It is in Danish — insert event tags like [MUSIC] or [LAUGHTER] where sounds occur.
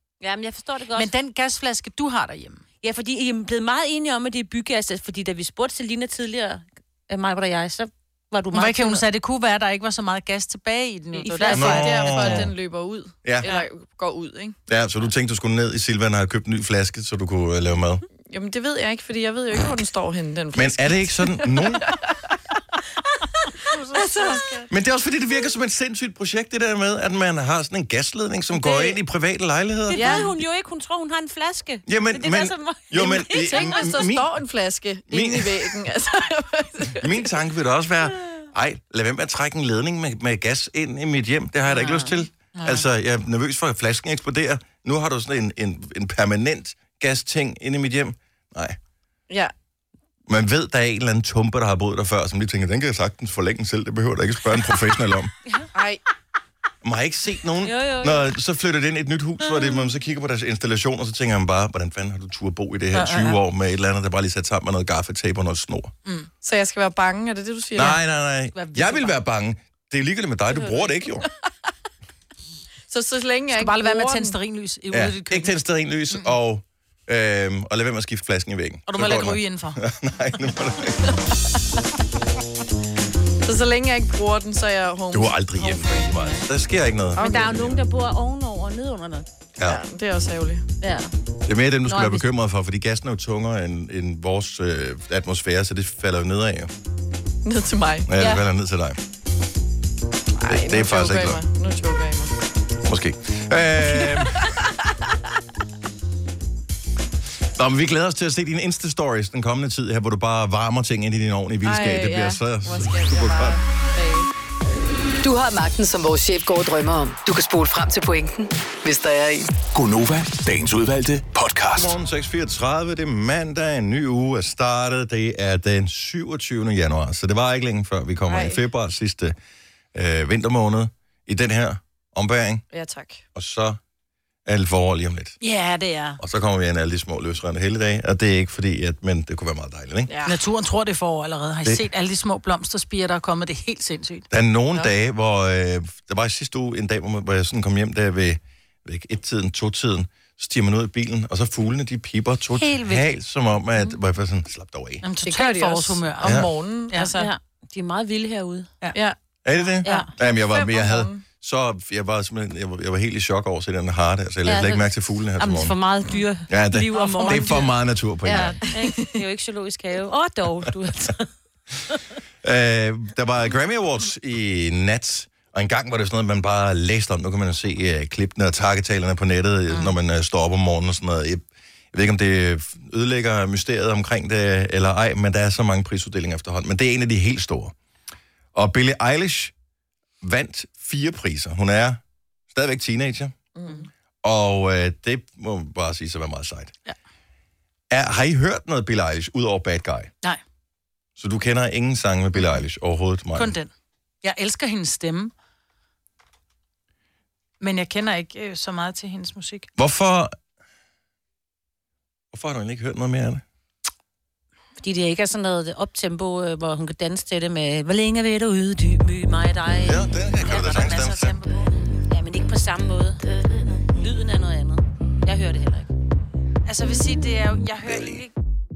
[LAUGHS] Jamen, jeg forstår det godt. Men den gasflaske, du har derhjemme, Ja, fordi I er blevet meget enige om, at det er bygas, altså, fordi da vi spurgte Selina tidligere, øh, mig og jeg, så var du hun, var meget... ikke, hun sagde, at det kunne være, at der ikke var så meget gas tilbage i den. I Mm. Det var flasker, Nå. det er derfor, at den løber ud. Ja. Eller går ud, ikke? ja, så du tænkte, du skulle ned i Silvan og have købt en ny flaske, så du kunne øh, lave mad. Jamen, det ved jeg ikke, fordi jeg ved jo ikke, hvor den står henne, den Men flaske. er det ikke sådan [LAUGHS] nogen... Men det er også fordi, det virker som et sindssygt projekt, det der med, at man har sådan en gasledning, som går ind i private lejligheder. Det ved hun jo ikke. Hun tror, hun har en flaske. Jamen, det, er det men- der, som... Jo, men Men, Tænk, hvis der min, står en flaske min- inde i væggen. [LAUGHS] Altså, min tanke vil da også være, ej, lad være med at trække en ledning med, med gas ind i mit hjem. Det har jeg da ikke lyst til. Altså, jeg er nervøs for, at flasken eksploderer. Nu har du sådan en, en, en permanent gasting inde i mit hjem. Nej. ja. Man ved, der er en eller anden tumper, der har boet der før, som lige tænker, den kan jeg sagtens forlænge selv. Det behøver der ikke spørge en professionel [LAUGHS] om. Ej, Man har ikke set nogen. Jo, jo, jo. Når så flytter det ind i et nyt hus, hvor det, man så kigger på deres installation, og så tænker man bare, hvordan fanden har du tur bo i det her 20 år med et eller andet, der bare lige sat sammen med noget gaffatape og noget snor. Mm. så jeg skal være bange, er det det, du siger? Nej, nej, nej. Jeg vil være bange. Det er ligegyldigt med dig, du bruger det ikke jo. Så, så længe jeg Skal ikke bare lade være med at bruger tænde den- sterinlys i ude Ja, i dit ikke køkken. tænd stadig lys, og, øhm, og lad være med at skifte flasken i væggen. Og du Så må heller ikke går ryge den indenfor. nok. [LAUGHS] Nej, nu må du ikke. Så så længe jeg ikke bruger den, så er jeg Oh. home. Du er aldrig hjemme. Maja. Der sker ikke noget. Men der er jo nogen, der bor ovenover og nedenunder noget. Ja. Ja, det er også ærgerligt. Ja. Det er mere dem, du skal Nå, være hvis- bekymret for, fordi gassen er jo tungere end, end vores øh, atmosfære, så det falder jo nedad. Jo. Ned til mig. Ja, det Ja. falder ned til dig. Ej, det er nu faktisk joker ikke I mig. Nu joker jeg mig. Måske. Øh... [LAUGHS] Nå, men vi glæder os til at se dine Insta-stories den kommende tid her, hvor du bare varmer ting ind i din ovn i vildskab. det bliver ja. så Hvor skal [LAUGHS] jeg super bare... godt. Du har magten, som vores chef går og drømmer om. Du kan spole frem til pointen, hvis der er en. Gonova, dagens udvalgte podcast. Morgen 6.34, det er mandag, en ny uge er startet. Det er den 27. januar, så det var ikke længe før vi kommer i februar sidste øh, vintermåned i den her ombæring. Ja, tak. Og så er det forår lige om lidt. Ja, det er. Og så kommer vi ind af alle de små løsrende helligdage, og det er ikke fordi, at, men det kunne være meget dejligt, ikke? Ja. Naturen tror, det er forår allerede. Har I Det- set alle de små blomsterspirer, der er kommet? Det er helt sindssygt. Der er nogle ja. dage, hvor... Øh, der var i sidste uge en dag, hvor, man, hvor jeg sådan kom hjem der ved, ved et-tiden, to-tiden. Så stiger man ud i bilen, og så fuglene, de piper Helt vildt. totalt, som om, at... Hvor jeg bare sådan, slap dog af. Jamen, Det gør totalt de også forårshumør. om Ja. morgenen. Ja. Altså, ja. De er meget vilde herude. ja. Er det det? Ja. Jamen, jeg var, Fem men jeg om havde, morgenen. så jeg var, simpelthen, jeg var, jeg var helt i chok over at se den harde, altså jeg lagde Ja, slet ikke det- mærke til fuglene her til Jamen, for morgen. meget dyre Ja, det, liv om morgenen. det er for meget natur på en Ja, gang. ikke? det er jo ikke zoologisk have. Åh, dog, du [LAUGHS] altså. Øh, der var Grammy Awards i nat, og en gang var det sådan noget, man bare læste om. Nu kan man jo se uh, klippene og takketalerne på nettet, mm. når man uh, står op om morgenen og sådan noget. Jeg, jeg ved ikke, om det ødelægger mysteriet omkring det eller ej, men der er så mange prisuddelinger efterhånden. Men det er en af de helt store. Og Billie Eilish vandt fire priser. Hun er stadigvæk teenager, mm. og øh, det må man bare sige, så var meget sejt. Ja. Er, har I hørt noget Billie Eilish, udover Bad Guy? Nej, Så du kender ingen sange med Billie Eilish overhovedet, Maja? kun den. Jeg elsker hendes stemme. Men jeg kender ikke øh, så meget til hendes musik. Hvorfor... Hvorfor har du egentlig ikke hørt noget mere af det? Fordi det ikke er sådan noget optempo, øh, hvor hun kan danse til det med, hvor længe vil du ydmyge mig og dig? Ja, den her kan du da Der er sagtens masser af danse til. tempo på. Ja, men ikke på samme måde. Lyden er noget andet. Jeg hører det heller [LAUGHS] ikke. Altså, jeg vil sige, det er jo, jeg hører egentlig,